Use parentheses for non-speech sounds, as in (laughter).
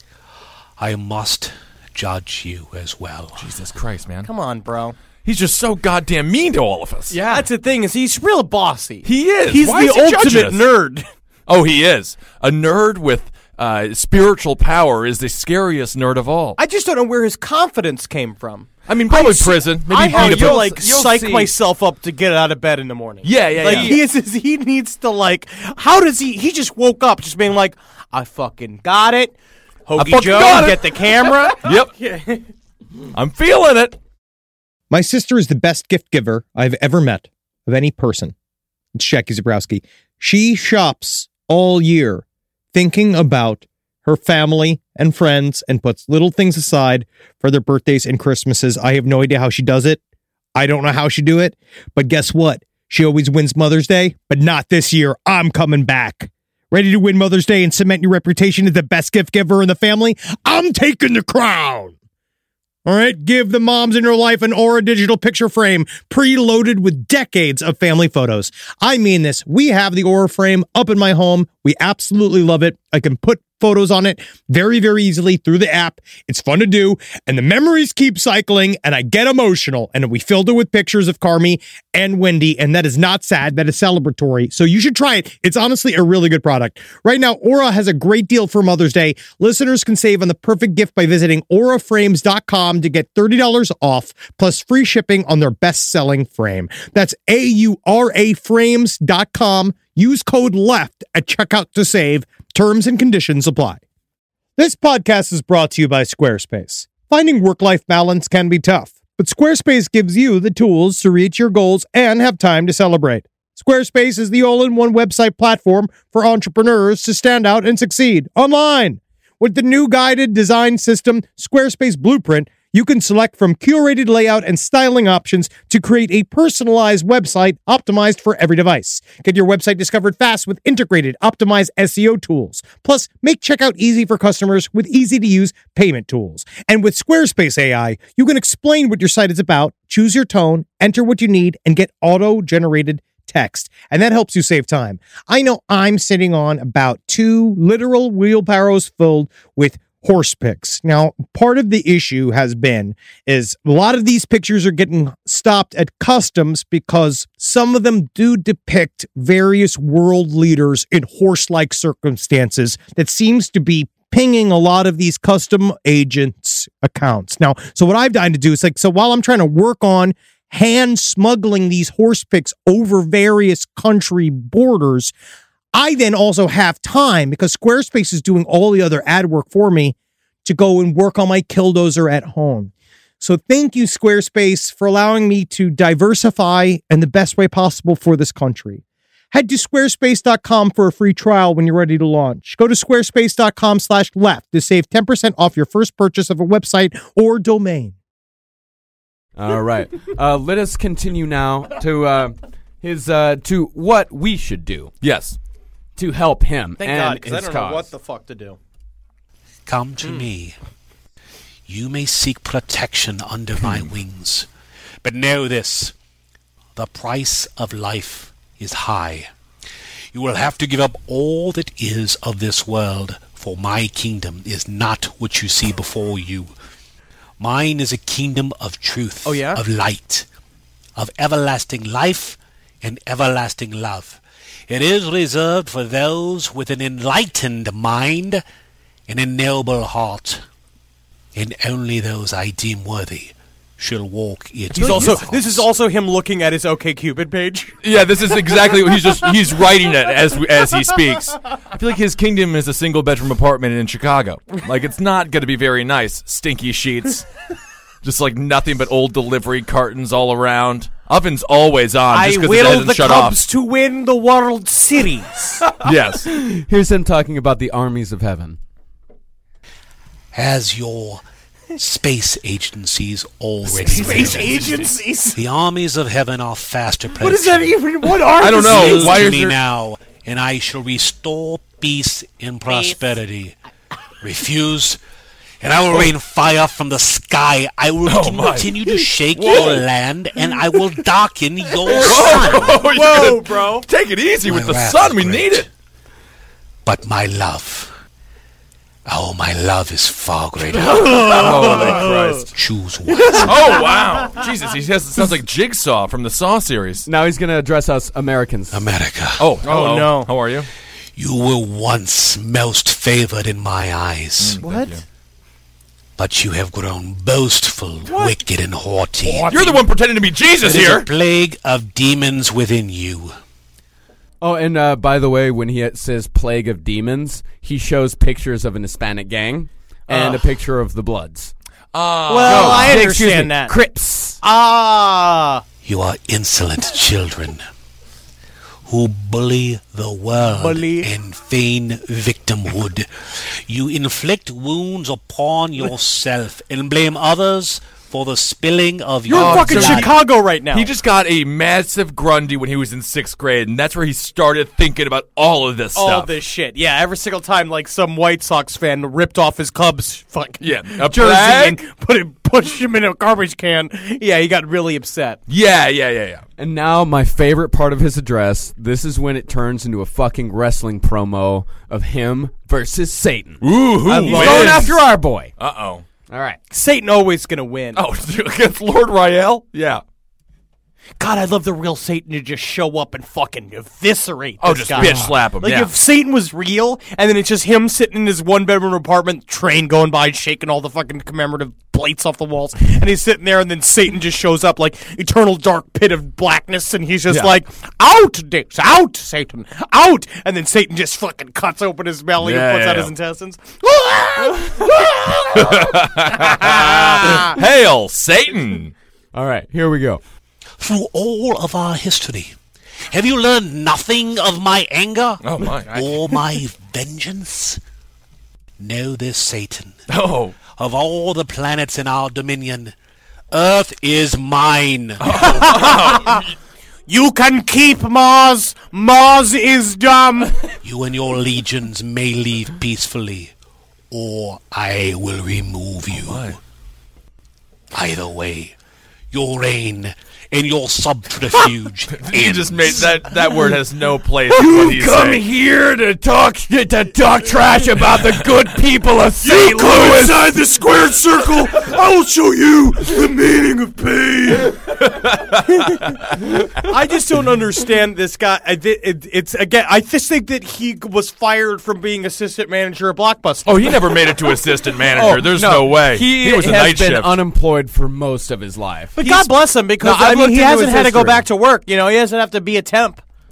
I must judge you as well. Jesus Christ, man. Come on, bro. He's just so goddamn mean to all of us. Yeah, that's the thing is he's real bossy. He is. He's Why the is he judging ultimate us? nerd. Oh, he is. A nerd with uh, spiritual power is the scariest nerd of all. I just don't know where his confidence came from. I mean, probably prison. Maybe I have beat to up a- like you'll psych see. myself up to get out of bed in the morning. Yeah, yeah, like, yeah. He is, is- he needs to like. How does he? He just woke up just being like, I fucking got it. Hoagie fucking Joe, got it." get the (laughs) camera. (laughs) Yep. I'm feeling it. My sister is the best gift giver I've ever met of any person. It's Jackie Zabrowski. She shops all year thinking about her family and friends and puts little things aside for their birthdays and Christmases. I have no idea how she does it. I don't know how she do it, but guess what? She always wins Mother's Day, but not this year. I'm coming back. Ready to win Mother's Day and cement your reputation as the best gift giver in the family? I'm taking the crown. All right, give the moms in your life an Aura digital picture frame preloaded with decades of family photos. I mean this. We have the Aura frame up in my home. We absolutely love it. I can put photos on it very, very easily through the app. It's fun to do, and the memories keep cycling, and I get emotional. And we filled it with pictures of Carmi and Wendy, and that is not sad. That is celebratory. So you should try it. It's honestly a really good product. Right now, Aura has a great deal for Mother's Day. Listeners can save on the perfect gift by visiting auraframes.com to get $30 off plus free shipping on their best selling frame. That's A U R A frames.com. Use code LEFT at checkout to save. Terms and conditions apply. This podcast is brought to you by Squarespace. Finding work life balance can be tough, but Squarespace gives you the tools to reach your goals and have time to celebrate. Squarespace is the all in one website platform for entrepreneurs to stand out and succeed online. With the new guided design system, Squarespace Blueprint, you can select from curated layout and styling options to create a personalized website optimized for every device. Get your website discovered fast with integrated, optimized SEO tools. Plus, make checkout easy for customers with easy to use payment tools. And with Squarespace AI, you can explain what your site is about, choose your tone, enter what you need, and get auto generated text. And that helps you save time. I know I'm sitting on about two literal wheelbarrows filled with horse pics. Now, part of the issue has been is a lot of these pictures are getting stopped at customs because some of them do depict various world leaders in horse-like circumstances that seems to be pinging a lot of these custom agents accounts. Now, so what I've done to do is like so while I'm trying to work on hand smuggling these horse picks over various country borders. I then also have time because Squarespace is doing all the other ad work for me to go and work on my killdozer at home. So thank you, Squarespace, for allowing me to diversify in the best way possible for this country. Head to squarespace.com for a free trial when you're ready to launch. Go to squarespace.com slash left to save 10% off your first purchase of a website or domain. All right. Uh, let us continue now to uh, his uh, to what we should do Yes. to help him Thank and God, because his I don't cause. know what the fuck to do. Come to Hmm. me. You may seek protection under (clears throat) my wings. But know this the price of life is high. You will have to give up all that is of this world, for my kingdom is not what you see before you. Mine is a kingdom of truth, Oh, yeah? of light, of everlasting life and everlasting love. It is reserved for those with an enlightened mind and a noble heart, and only those I deem worthy shall walk it. He's also this is also him looking at his OK Cupid page. Yeah, this is exactly what he's just he's writing it as as he speaks. I feel like his kingdom is a single bedroom apartment in Chicago. Like it's not going to be very nice. Stinky sheets. Just like nothing but old delivery cartons all around. Oven's always on just I because it will hasn't the shut Cubs to win the (laughs) World Series. off. Yes. Oh, Here's him talking about the armies of heaven. as your space agencies already space agencies. The armies of heaven are fast approaching. What is that (laughs) even? What are? I don't these know. things? Listen why to is me there- now, and I shall restore peace and prosperity. Refuse, and I Oh. will rain fire from the sky. I will continue to shake your land, and I will darken your (laughs) sun. Whoa, Whoa, bro. oh, Take it easy with My the wrath sun. We is need great. it. But my love, oh, my love is far greater. (laughs) Holy Christ. Choose one. Oh wow. Jesus, he has, sounds like Jigsaw from the Saw series. Now he's going to address us Americans. America. Oh, hello. no. How are you? You were once most favored in my Mm, eyes. What? But you have grown boastful, wicked, and haughty. You're the one pretending to be Jesus It is here. a plague of demons within you. Oh, and uh, by the way, when he says plague of demons, he shows pictures of an Hispanic gang and a picture of the Bloods. Well, Oh, I Excuse me, understand that. Crips. Ah, You are insolent children who bully the world Bully. and feign victimhood. You inflict wounds upon yourself and blame others for the spilling of You're your fucking blood. Chicago right now. Oh, He just got a massive grundy when he was in sixth grade, and that's where he started thinking about all of this all stuff. this shit. Yeah, every single time, like some White Sox fan ripped off his Cubs fucking Yeah, a jersey brag. and put him, (laughs) pushed him in a garbage can. Yeah, he got really upset. Yeah, yeah, yeah, yeah. And now my favorite part of his address. This is when it turns into a fucking wrestling promo of him versus Satan. Ooh, who He's going after our boy. Uh oh. All right. Satan always gonna win. Oh, (laughs) against Lord Rael? Yeah. God, I'd love the real Satan to just show up and fucking eviscerate. Oh, this just guy. bitch slap him, Like yeah. if Satan was real, and then it's just him sitting in his one bedroom apartment, train going by, shaking all the fucking commemorative plates off the walls, and he's sitting there, and then Satan just shows up like eternal dark pit of blackness, and he's just Yeah. like, "Out, dicks, out, Satan, out!" And then Satan just fucking cuts open his belly Yeah, and puts yeah, out yeah. his intestines. Uh, Hail Satan! All right. Here we go. through all of our history. Have you learned nothing of my anger Oh my! I, or my vengeance? Know this, Satan. (laughs) oh, Of all the planets in our dominion, Earth is mine. Oh. you can keep Mars. Mars is dumb. You and your legions may leave peacefully, or I will remove you. Either way, your reign and your (laughs) subterfuge he ends. just made that that word has no place. in what he's saying. here to talk to talk trash about the good people of St. Louis. inside the squared circle. I will show you the meaning of pain. I just don't understand this guy. I thi- it- it's again. I just think that he was fired from being assistant manager at Blockbuster. Oh, he never made it to assistant manager. There's Oh, no, way. Oh, He, was a has night been shift. unemployed for most of his life. but God bless him because No, I I've mean looked he into hasn't his had to go history. back to work. You know, he doesn't have to be a temp.